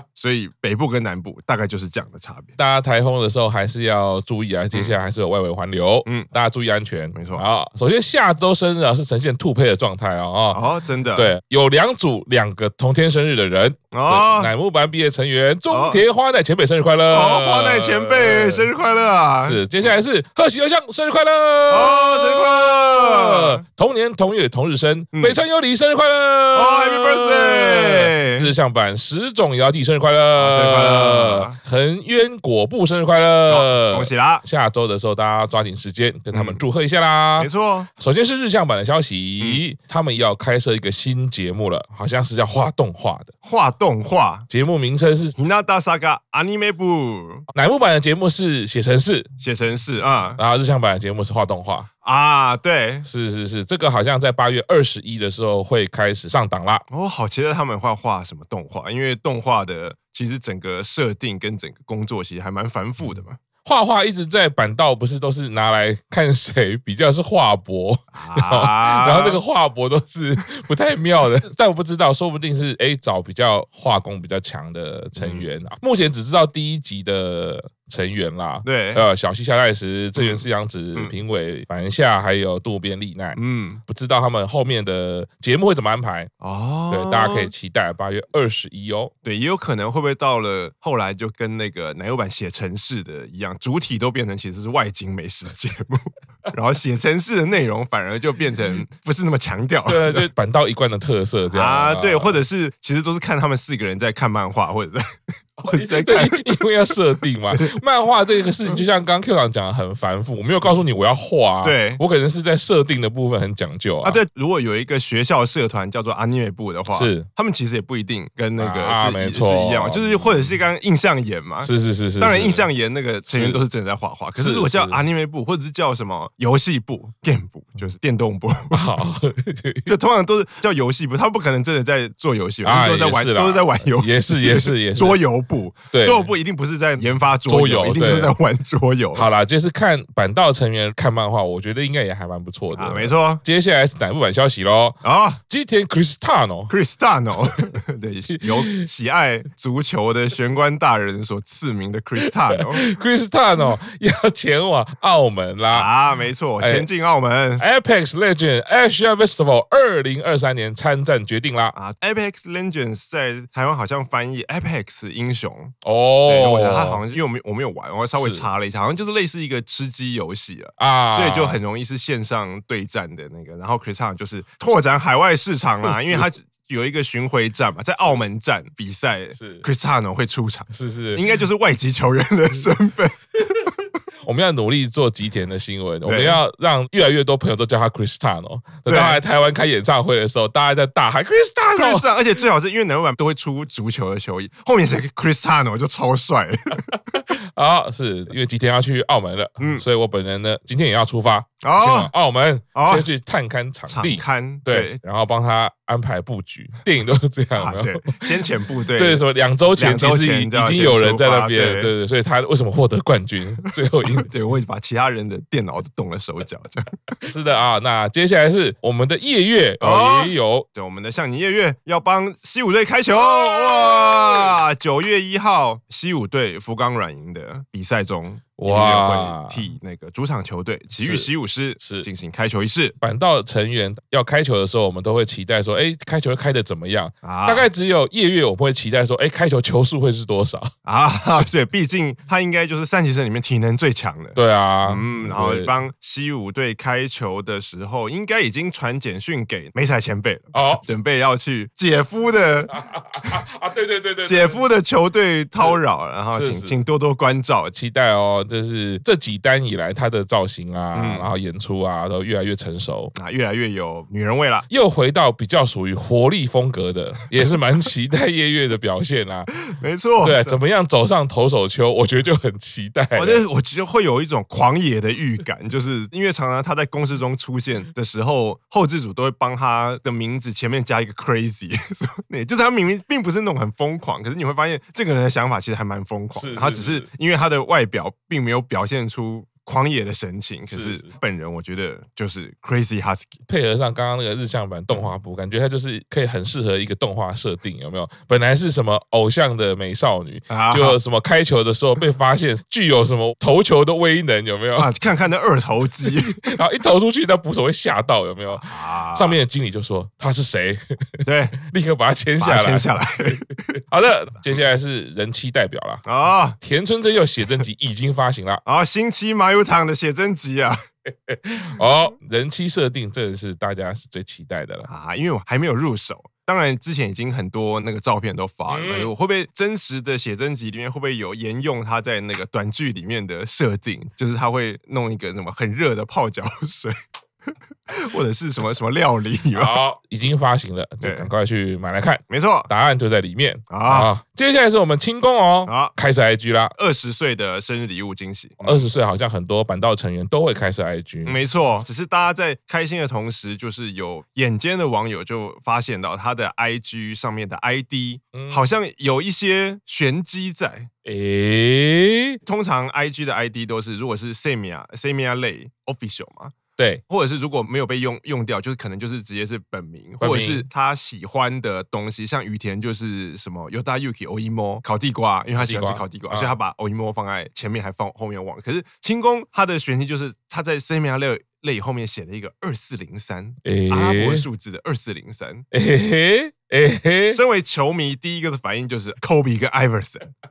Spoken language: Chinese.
所以北部跟南部大概就是这样的差别。”大家台风的时候还是要注意啊，接下来还是有外围环流，嗯嗯，大家注意安全。没错好，首先下周生日啊是呈现兔配的状态哦。哦哦，真的，对，有两组两个同天生日的人，哦对乃木坂毕业成员中田花奈前辈生日快乐，哦，花奈前呃辈生日快乐啊！是，接下来是贺喜优香生日快乐，哦，生日快乐！同年同月同日生，嗯北川优里生日快乐！哦，Happy birthday 日向版石种遥纪生日快乐！哦生日快乐！横渊果布生日快哦乐！恭喜！啦！下周的时候，大家抓紧时间跟他们嗯祝贺一下啦。没错，嗯首先是日向版的消息，他们要开设一个新节目了，好像是要画动画的。画动画。节目名称是日向坂 anime 部乃木坂的节目是写程式，写成是啊、然后日向版的节目是画动画。啊，对，是是是，这个好像在八月二十一的时候会开始上档啦。我好期待他们会画什么动画，因为动画的其实整个设定跟整个工作其实还蛮繁复的 嘛。画画一直在板道，不是都是拿来看谁比较是画博，啊然后这个画博都是不太妙的。 但我不知道，说不定是诶找比较画工比较强的成员啊。目前只知道第一集的成员啦，嗯对呃，小西夏代时、正源四阳子、嗯评委反夏，还有渡边丽奈。嗯不知道他们后面的节目会怎么安排，哦，对，大家可以期待八月二十一哦。对，也有可能会不会到了后来就跟那个奶油版写城市的一样，主体都变成其实是外景美食节 目，然后写城市的内容反而就变成不是那么强调。 对，就板道一贯的特色这样啊，对，或者是其实都是看他们四个人在看漫画，或者在 或 者在哦对看，因为要设定嘛。漫画这个事情，就像刚刚 Q 长讲的，很繁复，我没有告诉你我要画、啊，对我可能是在设定的部分很讲究啊。啊，，对，如果有一个学校社团叫做 anime 部的话，是他们其实也不一定跟那个是,、啊没是错一样，就是或者是刚刚印象研嘛。是是是是，当然，是印象研那个成员是都是真的在画画，可是是如果叫是 anime 部，或者是叫什么游戏部、game 部，就是电动部， 好就通常都是叫游戏部，他不可能真的在做游戏嘛，啊他们都在玩，也是啦都是在玩游戏，也是也是也是桌游部，对桌游部一定不是在研发桌桌游，游一定就对是在玩桌游。好啦，就是看板道成员看漫画，我觉得应该也还蛮不错的。啊，没。错接下来是哪部版消息喽？啊。吉田 Cristano Cristano，对， 由喜爱足球的玄关大人所赐名的哦 Cristano Cristano 要前往澳门啦。啊，没错，哎前进澳门 Apex Legend Asia Festival 二零二三年参战决定啦！啊，Apex Legends 在台湾好像翻译 Apex 英雄，对，哦我想它好像因为我没我没有玩，我稍微是查了一下，好像就是类似一个吃鸡游戏啊。啊所以就很容易是线上对战的那个。然后 Chris h a n 就是拓展海外市场哦啦、 因为他有一个巡回战嘛，在澳门站比赛是，Chris h a n 会出场，是是，应该就是外籍球员的嗯身份。我们要努力做吉田的新闻，我们要让越来越多朋友都叫他 Cristano。等到他来台湾开演唱会的时候，大家在大喊 Chris Cristano。 h a n 而且最好是因为南版都会出足球的球衣，后面是个 Chris h a n 就超 帅。啊，是因为吉田要去澳门了，嗯所以我本人呢今天也要出发，前往哦，澳门，哦先去探勘场场地，刊对对，然后帮他安排布局。电影都是这样啊的，对， 先遣部队对，什么两周前两其周实已前就要已经先有人出在那发边，对对对，所以他为什么获得冠军？ 最后赢 对，我已经把其他人的电脑都动了手脚， 这样。是的啊。那接下来是我们的夜月哦哦，也有对，我们的向你夜月要帮西武队开球哦哇！九月一号，西武队福冈软银的比赛中，音乐会替那个主场球队体育是习武师是进行开球仪式板道成员要开球的时候，我们都会期待说，哎，开球开的怎么样？啊，大概只有夜月我们会期待说，哎，开球球数会是多少？ 啊， 对，毕竟他应该就是三级生里面体能最强的。对啊，嗯，然后对帮西武队开球的时候，应该已经传简讯给梅彩前辈了，哦准备要去姐夫的 啊，对对对对，对姐夫的球队叨扰，然后是请是请多多关照。期待哦，就是这几单以来他的造型啊，嗯然后演出啊，都越来越成熟。啊，越来越有女人味了。又回到比较属于活力风格的，也是蛮期待夜月的表现啊啦、没错，对，怎么样走上投手丘， 我觉得就很期待了。哦我觉得我觉得会有一种狂野的预感， 就是因为常常他在公式中出现的时候，后置组都会帮他的名字前面加一个 crazy，所 以那就是他明明并不是那种很疯狂，可是你会发现这个人的想法其实还蛮疯狂，是然后只是是是因为他的外表并没有表现出。狂野的神情，可是是是本人我觉得就是 crazy husky，配合上刚刚那个日向版动画部，感觉它就是可以很适合一个动画设定，有没有？本来是什么偶像的美少女啊，就什么开球的时候被发现具有什么投球的威能，有没有？ 啊，看看那二头 肌然后一投出去，那捕手会吓到，有没有？啊，上面的经理就说他是谁， 对，立刻把他签把下它签来。下来 好的，接下来是人气代表啦。啊田村真佑写真集已经发行了啊，星期麻油糖的写真集啊，哦，人气设定真的是大家是最期待的了。啊，因为我还没有入手。当然，之前已经很多那个照片都发了，嗯我会不会真实的写真集里面会不会有沿用他在那个短剧里面的设定，就是他会弄一个什么很热的泡脚水， 或者是什么什么料理吧？好，已经发行了，就对赶快去买来看，没错，答案就在里面啊接下来是我们清宫哦好，开始 IG 啦。二十岁的生日礼物惊喜。二十岁好像很多板道成员都会开始 IG，没错，只是大家在开心的同时，就是有眼尖的网友就发现到他的 IG 上面的 ID 嗯好像有一些玄机在，诶，通常 IG 的 ID 都是如果是 Semia Semia 类 official 嘛，对，或者是如果没有被用用掉，就是可能就是直接是本名，本名或者是他喜欢的东西，像雨田就是什么 Yoda Yuki Oimo 烤地瓜，因为他喜欢吃烤地瓜，烤地瓜啊所以他把 Oimo 放在前面，还放后面忘了。可是清宫他的玄机就是他在 Semia 类类后面写了一个二四零三。诶，阿拉伯数字的二四零三，诶嘿，诶嘿， 身为球迷，第一个的反应就是 Kobe 跟 Iverson。